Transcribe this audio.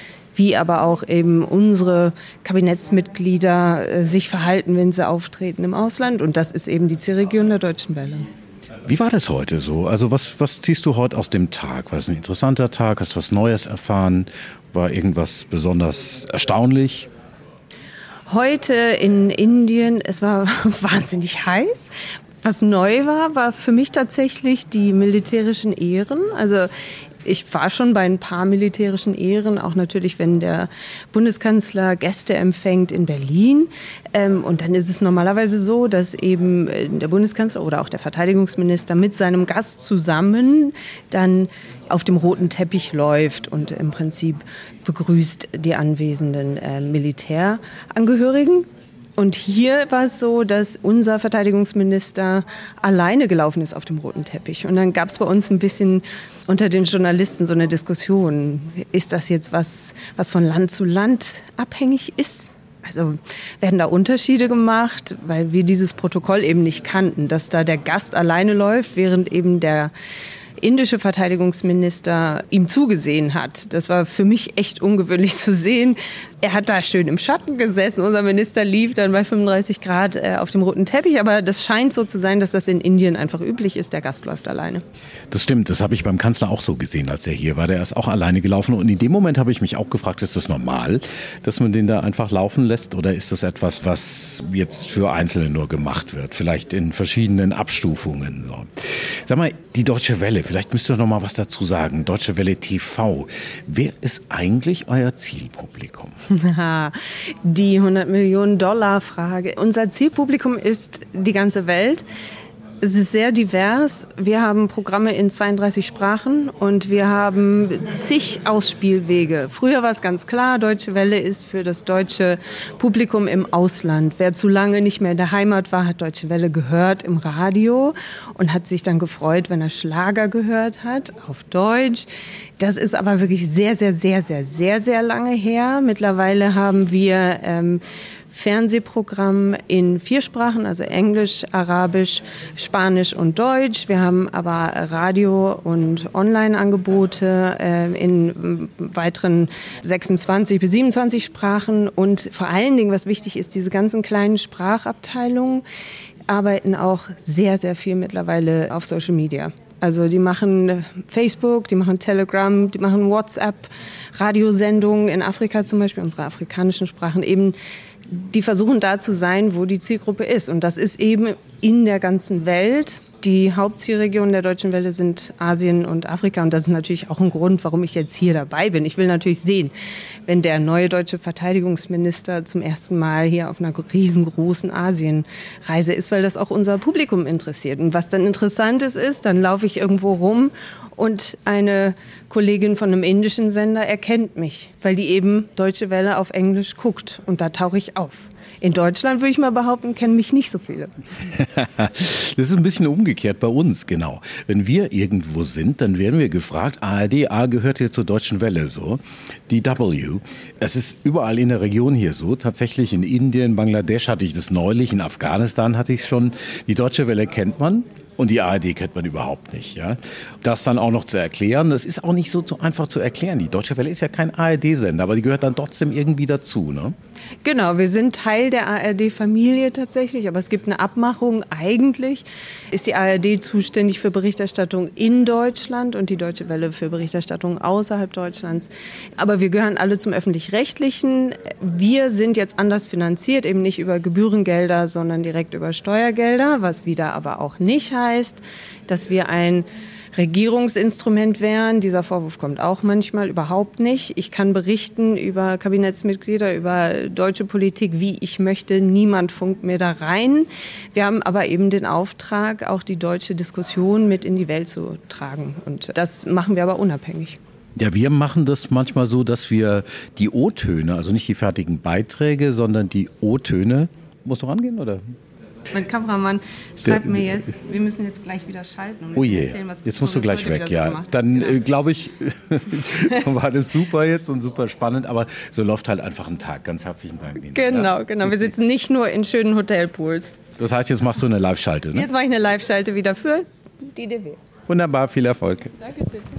wie aber auch eben unsere Kabinettsmitglieder äh, sich verhalten, wenn sie auftreten im Ausland. Und das ist eben die C-Region der Deutschen Welle. Wie war das heute so? Also was, was ziehst du heute aus dem Tag? War es ein interessanter Tag? Hast du was Neues erfahren? War irgendwas besonders erstaunlich? Heute in Indien, es war wahnsinnig heiß. Was neu war, war für mich tatsächlich die militärischen Ehren. Also ich war schon bei ein paar militärischen Ehren, auch natürlich, wenn der Bundeskanzler Gäste empfängt in Berlin. Ähm, und dann ist es normalerweise so, dass eben äh, der Bundeskanzler oder auch der Verteidigungsminister mit seinem Gast zusammen dann auf dem roten Teppich läuft und im Prinzip begrüßt die anwesenden äh, Militärangehörigen. Und hier war es so, dass unser Verteidigungsminister alleine gelaufen ist auf dem roten Teppich. Und dann gab es bei uns ein bisschen unter den Journalisten so eine Diskussion. Ist das jetzt was, was von Land zu Land abhängig ist? Also werden da Unterschiede gemacht, weil wir dieses Protokoll eben nicht kannten, dass da der Gast alleine läuft, während eben der indische Verteidigungsminister ihm zugesehen hat. Das war für mich echt ungewöhnlich zu sehen. Er hat da schön im Schatten gesessen. Unser Minister lief dann bei 35 Grad äh, auf dem roten Teppich. Aber das scheint so zu sein, dass das in Indien einfach üblich ist. Der Gast läuft alleine. Das stimmt. Das habe ich beim Kanzler auch so gesehen, als er hier war. Der ist auch alleine gelaufen. Und in dem Moment habe ich mich auch gefragt, ist das normal, dass man den da einfach laufen lässt? Oder ist das etwas, was jetzt für Einzelne nur gemacht wird? Vielleicht in verschiedenen Abstufungen. So. Sag mal, die Deutsche Welle, vielleicht müsst ihr noch mal was dazu sagen. Deutsche Welle TV. Wer ist eigentlich euer Zielpublikum? Die 100 Millionen Dollar Frage. Unser Zielpublikum ist die ganze Welt. Es ist sehr divers. Wir haben Programme in 32 Sprachen und wir haben zig Ausspielwege. Früher war es ganz klar, Deutsche Welle ist für das deutsche Publikum im Ausland. Wer zu lange nicht mehr in der Heimat war, hat Deutsche Welle gehört im Radio und hat sich dann gefreut, wenn er Schlager gehört hat auf Deutsch. Das ist aber wirklich sehr, sehr, sehr, sehr, sehr, sehr lange her. Mittlerweile haben wir ähm, Fernsehprogramm in vier Sprachen, also Englisch, Arabisch, Spanisch und Deutsch. Wir haben aber Radio- und Online-Angebote äh, in weiteren 26 bis 27 Sprachen. Und vor allen Dingen, was wichtig ist, diese ganzen kleinen Sprachabteilungen arbeiten auch sehr, sehr viel mittlerweile auf Social Media. Also die machen Facebook, die machen Telegram, die machen WhatsApp, Radiosendungen in Afrika zum Beispiel, unsere afrikanischen Sprachen eben die versuchen da zu sein, wo die Zielgruppe ist. Und das ist eben in der ganzen Welt. Die Hauptzielregionen der Deutschen Welle sind Asien und Afrika. Und das ist natürlich auch ein Grund, warum ich jetzt hier dabei bin. Ich will natürlich sehen, wenn der neue deutsche Verteidigungsminister zum ersten Mal hier auf einer riesengroßen Asienreise ist, weil das auch unser Publikum interessiert. Und was dann interessant ist, ist, dann laufe ich irgendwo rum und eine Kollegin von einem indischen Sender erkennt mich, weil die eben Deutsche Welle auf Englisch guckt und da tauche ich auf. In Deutschland würde ich mal behaupten, kennen mich nicht so viele. das ist ein bisschen umgekehrt bei uns, genau. Wenn wir irgendwo sind, dann werden wir gefragt, ARD, A gehört hier zur Deutschen Welle so, DW. Es ist überall in der Region hier so. Tatsächlich in Indien, Bangladesch hatte ich das neulich, in Afghanistan hatte ich es schon. Die Deutsche Welle kennt man, und die ARD kennt man überhaupt nicht. Ja? Das dann auch noch zu erklären, das ist auch nicht so einfach zu erklären. Die Deutsche Welle ist ja kein ARD-Sender, aber die gehört dann trotzdem irgendwie dazu. Ne? Genau, wir sind Teil der ARD-Familie tatsächlich, aber es gibt eine Abmachung. Eigentlich ist die ARD zuständig für Berichterstattung in Deutschland und die Deutsche Welle für Berichterstattung außerhalb Deutschlands. Aber wir gehören alle zum öffentlich-rechtlichen. Wir sind jetzt anders finanziert, eben nicht über Gebührengelder, sondern direkt über Steuergelder, was wieder aber auch nicht heißt, dass wir ein Regierungsinstrument wären. Dieser Vorwurf kommt auch manchmal überhaupt nicht. Ich kann berichten über Kabinettsmitglieder, über deutsche Politik, wie ich möchte. Niemand funkt mir da rein. Wir haben aber eben den Auftrag, auch die deutsche Diskussion mit in die Welt zu tragen. Und das machen wir aber unabhängig. Ja, wir machen das manchmal so, dass wir die O-Töne, also nicht die fertigen Beiträge, sondern die O-Töne, musst du rangehen oder? Mein Kameramann schreibt mir jetzt, wir müssen jetzt gleich wieder schalten. Um oh je, erzählen, jetzt musst du gleich weg, ja. So Dann genau. äh, glaube ich, war das super jetzt und super spannend, aber so läuft halt einfach ein Tag. Ganz herzlichen Dank. Nina. Genau, ja? genau. Wir sitzen nicht nur in schönen Hotelpools. Das heißt, jetzt machst du eine Live-Schalte, ne? Jetzt mache ich eine Live-Schalte wieder für die DW. Wunderbar, viel Erfolg. Dankeschön.